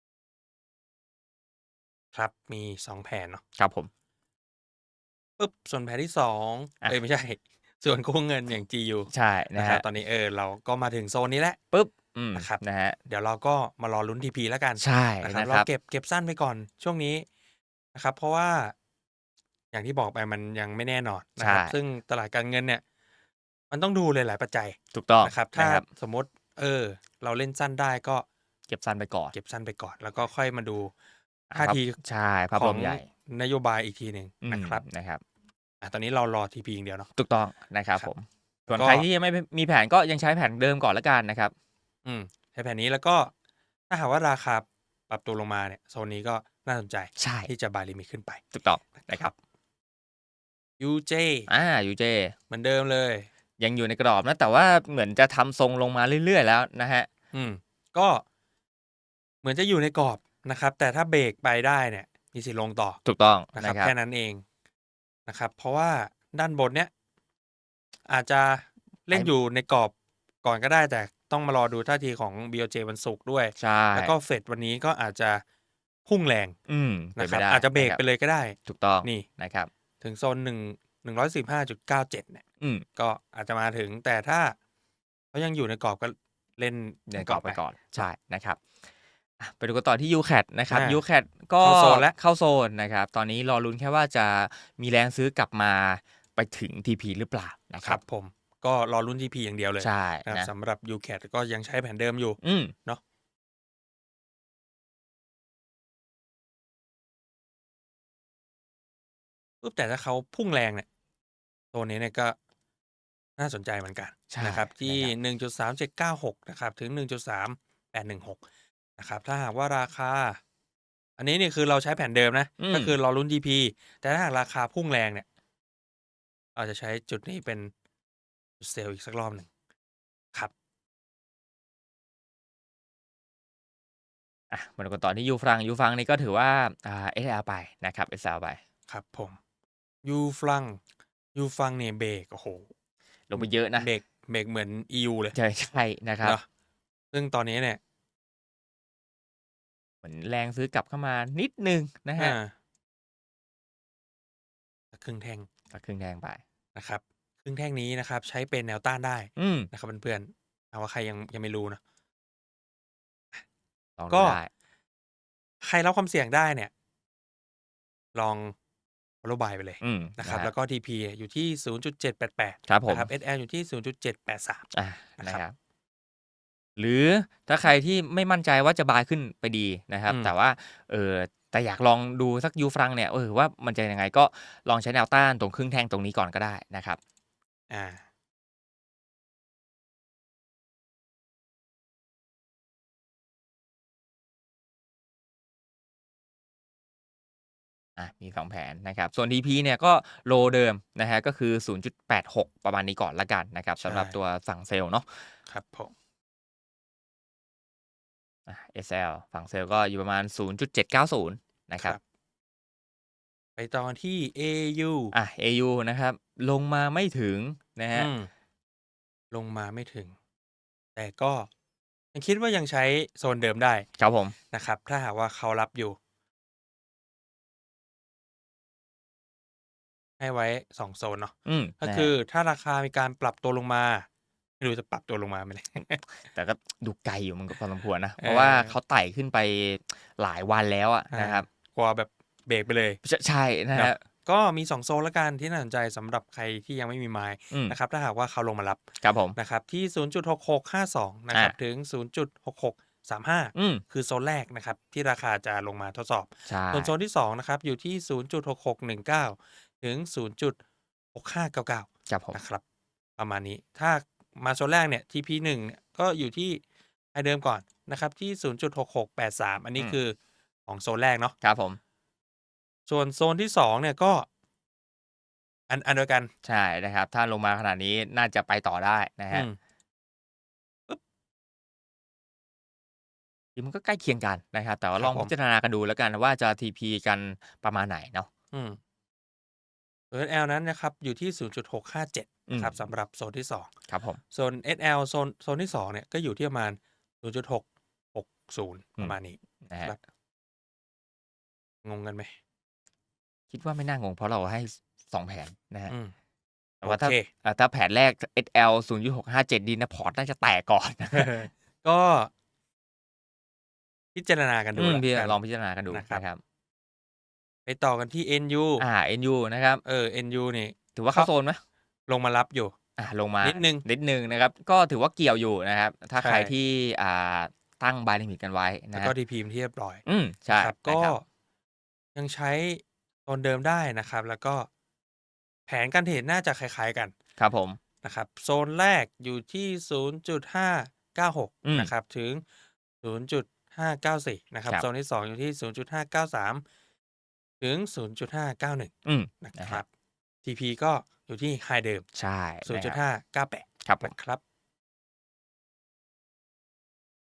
ครับมีสองแผนเนาะครับผม ปุ๊บส่วนแผนที่สองอะ เอ้ยไม่ใช่ ส่วนกู้เงินอย่าง GU ใช่นะนะครับฮะตอนนี้เออเราก็มาถึงโซนนี้แล้วปุ๊บ อืมนะครับ นะฮะ เดี๋ยวเราก็มารอลุ้น TP แล้วกันใช่นะครับนะคเรารับ เก็บเก็บสั้นไปก่อนช่วงนี้นะครับ เพราะว่าอย่างที่บอกไปมันยังไม่แน่นอนนะครับ ใช่ ซึ่งตลาดการเงินเนี่ย มันต้องดูหลายๆปัจจัยถูกต้องนะครับ ถ้านะครับ สมมติ เออ เราเล่นสั้นได้ก็เก็บสั้นไปก่อนเก็บสั้นไปก่อน แล้วก็ค่อยมาดูอ่ท่าภพทีใช่ภาพขรอวงมใหญ่นโยบายอีกทีหนึ่งอืมนะครับนะครับ อะตอนนี้เรารอทีพีอย่างเดียวเนาะ ถูกต้องนะครับครับผมส่วนก็ ใครที่ยังไม่มีแผนก็ยังใช้แผนเดิมก่อนละกันนะครับ อืม ใช้แผนนี้แล้วก็ ถ้าหากว่าราคาปรับตัวลงมาเนี่ย โซนนี้ก็น่าสนใจใช่ ที่จะบายลิมิตขึ้นไป ถูกต้องนะครับ UJ อ่ายูเจ เหมือนเดิมเลย ยังอยู่ในกรอบนะ แต่ว่าเหมือนจะทำทรงลงมาเรื่อย ๆ แล้วนะฮะ อืม ก็เหมือนจะอยู่ในกรอบนะครับ แต่ถ้าเบรกไปได้เนี่ย มีสิทธิ์ลงต่อ ถูกต้องนะนะครับแค่นั้นเองนะครับ เพราะว่าด้านบนเนี้ยอาจจะเล่นไปอยู่ในกรอบก่อนก็ได้แต่ ต้องมารอดูท่าทีของ BOJ วันศุกร์ด้วย ใช่ แล้วก็เฟดวันนี้ก็อาจจะพุ่งแรง อืมนะเป็นครับไปได้อาจจะเบรกนคไปเลยก็ได้ ถูกต้อง นี่นะครับ ถึงโซนหนึ่งหนึ่งร้อยสิบห้าจุดเก้าเจ็ดเนี่ย อืม ก็อาจจะมาถึง แต่ถ้าเขายังอยู่ในกรอบก็เล่นเดินกรอบไปก่อน ใช่ นะครับอะไปดูกันต่อที่ u c a t นะครับอ่า u c a t ก็เข้าโซนแล้วเข้าโซนนะครับ ตอนนี้รอลุ้นแค่ว่าจะมีแรงซื้อกลับมาไปถึง TP หรือเปล่านะคครัรับบผม ก็รอรุ่น TP อย่างเดียวเลยใช่นะครับนะสำหรับ u c a t ก็ยังใช้แผนเดิมอยู่อืมเนาะปุ๊บแต่ถ้าเขาพุ่งแรงเนี่ยตัวนี้เนี่ยก็น่าสนใจเหมือนกันใช่นะครับ ที่นะครับหนึ่งจุดสามเจ็ดเก้าหกนะครับ ถึงหนึ่งจุดสามแปดหนึ่งหกนะครับ ถ้าหากว่าราคา อันนี้นี่คือเราใช้แผนเดิมนะอืมก็คือรอรุ่น TP แต่ถ้าหากราคาพุ่งแรงเนี่ยเราจะใช้จุดนี้เป็นจุด เซลล์อีกสักรอบหนึ่งครับอะมาดูกันต่อที่ยูฟรังยูฟรังนี่ก็ถือว่าอ่า SL ไปนะครับ SL ไปครับผมยูฟังยูฟังเนี่ยเบรกโอ้โหลงไปเยอะนะเบรกเบรกเหมือน EU เลยใช่ใช่นะครับเนาะซึ่งตอนนี้เนี่ยเหมือนแรงซื้อกลับเข้ามานิดนึงนะฮะอ่าสักครึ่งแท่งก็ครึ่งแดงไปนะครับ ครึ่งแท่งนี้นะครับ ใช้เป็นแนวต้านได้อืมนะครับเพื่อนๆเอาว่าใครยังยังไม่รู้นะ ลองก็ ดูได้ใครรับความเสี่ยงได้เนี่ย ลอง follow buy ไปเลยอืมนะครับ ฮแล้วก็ TP อยู่ที่ 0.788ครับผมนะครับ SL อยู่ที่ 0.783 อะนะนะครับครับหรือถ้าใครที่ไม่มั่นใจว่าจะบายขึ้นไปดีนะครับ อืมแต่ว่าเออแต่อยากลองดูสักยูฟรังเนี่ยเออว่ามันจะยังไงก็ลองใช้แนวต้านตรงครึ่งแท่งตรงนี้ก่อนก็ได้นะครับ อ่าอะมีสองแผนนะครับ ส่วน TP เนี่ยก็โลเดิมนะฮะก็คือ 0.86 ประมาณนี้ก่อนละกันนะครับสำหรับใช่ตัวฝั่งเซลล์เนาะ ครับผม อะ SL ฝั่งเซลล์ก็อยู่ประมาณ 0.790 นะครับ ไปต่อที่ AU อะ AU นะครับ ลงมาไม่ถึงนะฮะอืมลงมาไม่ถึง แต่ก็ยังคิดว่ายังใช้โซนเดิมได้ ครับผมนะครับ ถ้าหากว่าเขารับอยู่ ให้ไว้สองโซนเนาะอืมก็นะฮะคือถ้าราคามีการปรับตัวลงมา ไม่รู้จะปรับตัวลงมาไหมเลยแต่ก็ดูไกลอยู่มันก็พอสมควรนะเออเพราะว่าเขาไต่ขึ้นไปหลายวันแล้วอะนะครับกลัวแบบ เบรกไปเลย ใช่ใช่นะเนฮะอะก็มีสองโซนละกันที่น่าสนใจสำหรับใครที่ยังไม่มีไม้อืมนะครับถ้าหากว่าเขาลงมารับครับผมนะครับที่ 0.6652 นะครับอะถึง 0.6635อืมคือโซนแรกนะครับที่ราคาจะลงมาทดสอบใช่ส่วนโซนที่2นะครับอยู่ที่ 0.6619 ถึง 0.6599 ครับผมนะครับประมาณนี้ถ้ามาโซนแรกเนี่ย TP 1เนี่ยก็อยู่ที่ไอเดิมก่อนนะครับที่ 0.6683 อันนี้อืมคือของโซนแรกเนาะครับผม ส่วนโซนที่2เนี่ยก็ อันอันเดียวกัน ใช่นะครับ ถ้าลงมาขนาดนี้น่าจะไปต่อได้นะฮะอืมทีมันก็ใกล้เคียงกันนะครับ แต่ว่าครับลองผมพิจารณากันดูแล้วกันว่าจะ TP กันประมาณไหนเนาะ อืมส่วน SL นั้นนะครับ อยู่ที่0.657นะครับอืมสำหรับโซนที่ครับผม2ส่วน SL โซนโซนที่2เนี่ยก็อยู่ที่ประมาณ 0.660 ประมาณนี้นะฮะครับงงกันไหม คิดว่าไม่น่างงเพราะเราให้สองแผนนะฮะอืมแต่ว่าถ้าโอเคอ่าถ้าแผนแรก SL 0.657ดีนะพอร์ตน่าจะแตกก่อน ก็ พิจารณากันดูอืมแล้วพี่กันลองพิจารณากันดูนะครับนะครับไปต่อกันที่ NU อ่า NU นะครับเออ NU นี่ถือว่าเข้าโซนไหมลงมารับอยู่ อ่าลงมานิดนึงนิดนึงนะครับ ก็ถือว่าเกี่ยวอยู่นะครับ ถ้าใช่ใครที่อ่าตั้งบายลิมิตกันไว้แล้นะวฮะก็ดีพีมที่เรียบร้อย อืมใช่นะครับนะก็ครับยังใช้ โซนเดิมได้นะครับ แล้วก็แผนการเทรดน่าจะคล้าย ๆกันครับผมนะครับ โซนแรกอยู่ที่ 0.596อืมนะครับ ถึง 0.594 นะครับครับ โซนที่ 2 อยู่ที่ 0.593 ถึง 0.591อืมนะนะคครัรับบ TP ก็อยู่ที่ไฮเดิม ใช่นะครับ0.598 ครับผมนะครับ